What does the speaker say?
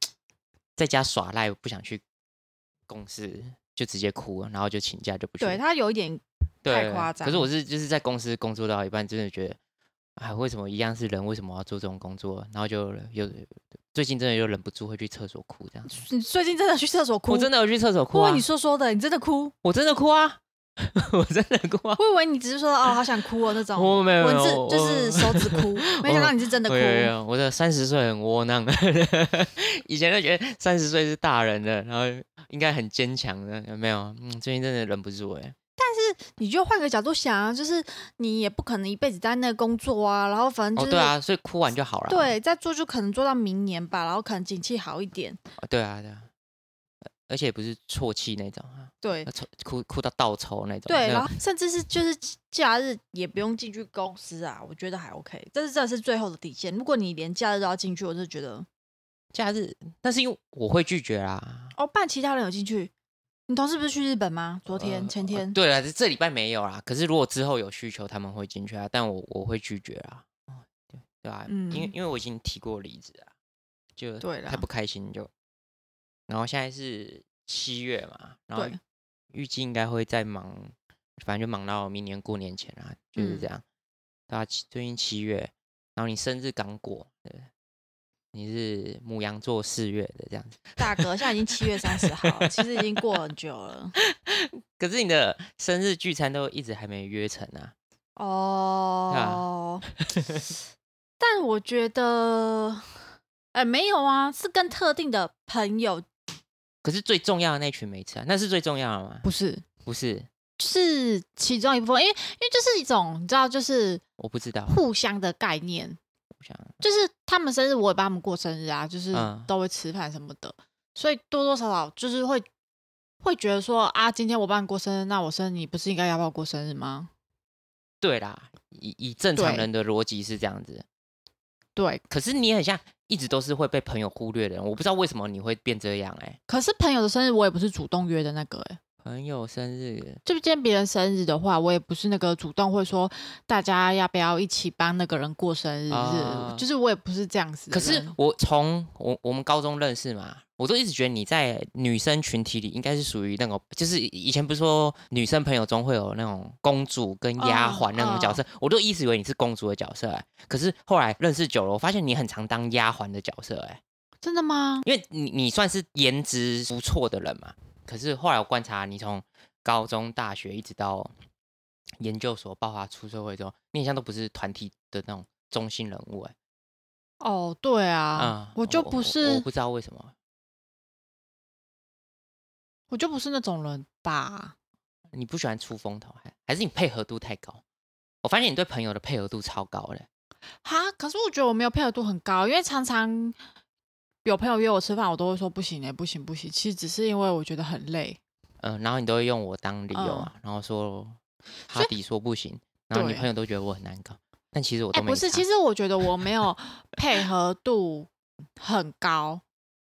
在家耍赖，不想去公司就直接哭，然后就请假就不去，对他有一点，对，太夸张可是我是就是在公司工作到一半，真的觉得，哎，为什么一样是人，为什么要做这种工作？然后就有最近真的就忍不住会去厕所哭这样。你最近真的去厕所哭？我真的有去厕所哭我啊以为！你说说的，你真的哭？我真的哭啊！ 我真的哭啊！我以为你只是说哦，好想哭哦那 种。我没有没文有字啊我就是手指 哭，没想到你是真的哭有。有有，我的三十岁很窝囊， 以前就觉得三十岁是大人了，然后应该很坚强的，有没有？嗯，最近真的忍不住哎、你就换个角度想啊，就是你也不可能一辈子在那个工作啊，然后反哦，正就是、对啊，所以哭完就好了。对，再做就可能做到明年吧，然后可能景气好一点。哦对啊，对啊，而且也不是啜泣那种啊，对抽哭哭到倒抽那种。对，那个然后甚至是就是假日也不用进去公司啊，我觉得还 OK。但是这是最后的底线，如果你连假日都要进去，我就觉得假日，但是因为我会拒绝啦。哦，办其他人有进去。你同事不是去日本吗？昨天、呃前天、对了，这礼拜没有啦。可是如果之后有需求，他们会进去啊，但我我会拒绝啦。哦对对啊，因为嗯因为我已经提过离职啊，就对啦太不开心就。然后现在是七月嘛，然后对预计应该会再忙，反正就忙到明年过年前啊，就是嗯这样。对啊，七最近七月，然后你生日刚过，对，你是母羊座四月的这样子。大哥，现在已经七月三十号了，其实已经过很久了。可是你的生日聚餐都一直还没约成啊。哦，但我觉得，哎、没有啊，是跟特定的朋友，可是最重要的那群没吃啊，那是最重要的吗？不是，不是，是其中一部分，因为因为就是一种你知道，就是啊我不知道，互相的概念。想想就是他们生日，我也帮他们过生日啊，就是嗯都会吃饭什么的，所以多多少少就是会会觉得说啊，今天我帮你过生日，那我生日你不是应该要帮我过生日吗？对啦，以以正常对人的逻辑是这样子，对，可是你很像一直都是会被朋友忽略的人，我不知道为什么你会变这样哎、可是朋友的生日我也不是主动约的那个、欸，朋友生日，就今天别人生日的话，我也不是那个主动会说大家要不要一起帮那个人过生日，啊是就是我也不是这样子的可人。是我从我我们高中认识嘛，我都一直觉得你在女生群体里应该是属于那种，就是以前不是说女生朋友中会有那种公主跟丫鬟那种角色，我都一直以为你是公主的角色、哎。可是后来认识久了，我发现你很常当丫鬟的角色、哎，真的吗？因为你你算是颜值不错的人嘛。可是后来我观察你从高中、大学一直到研究所爆发出社会之后，你好像都不是团体的那种中心人物、哎，哦，对啊，啊，我就不是我我我不知道为什么。就不是那种人吧？你不喜欢出风头，还还是你配合度太高？我发现你对朋友的配合度超高嘞。哈，可是我觉得我没有配合度很高，因为常常有朋友约我吃饭，我都会说不行哎、不行不行。其实只是因为我觉得很累，嗯，然后你都会用我当理由啊，然后说哈迪说不行，然后你嗯对朋友都觉得我很难搞，但其实我哎、都没差。不是，其实我觉得我没有配合度很高，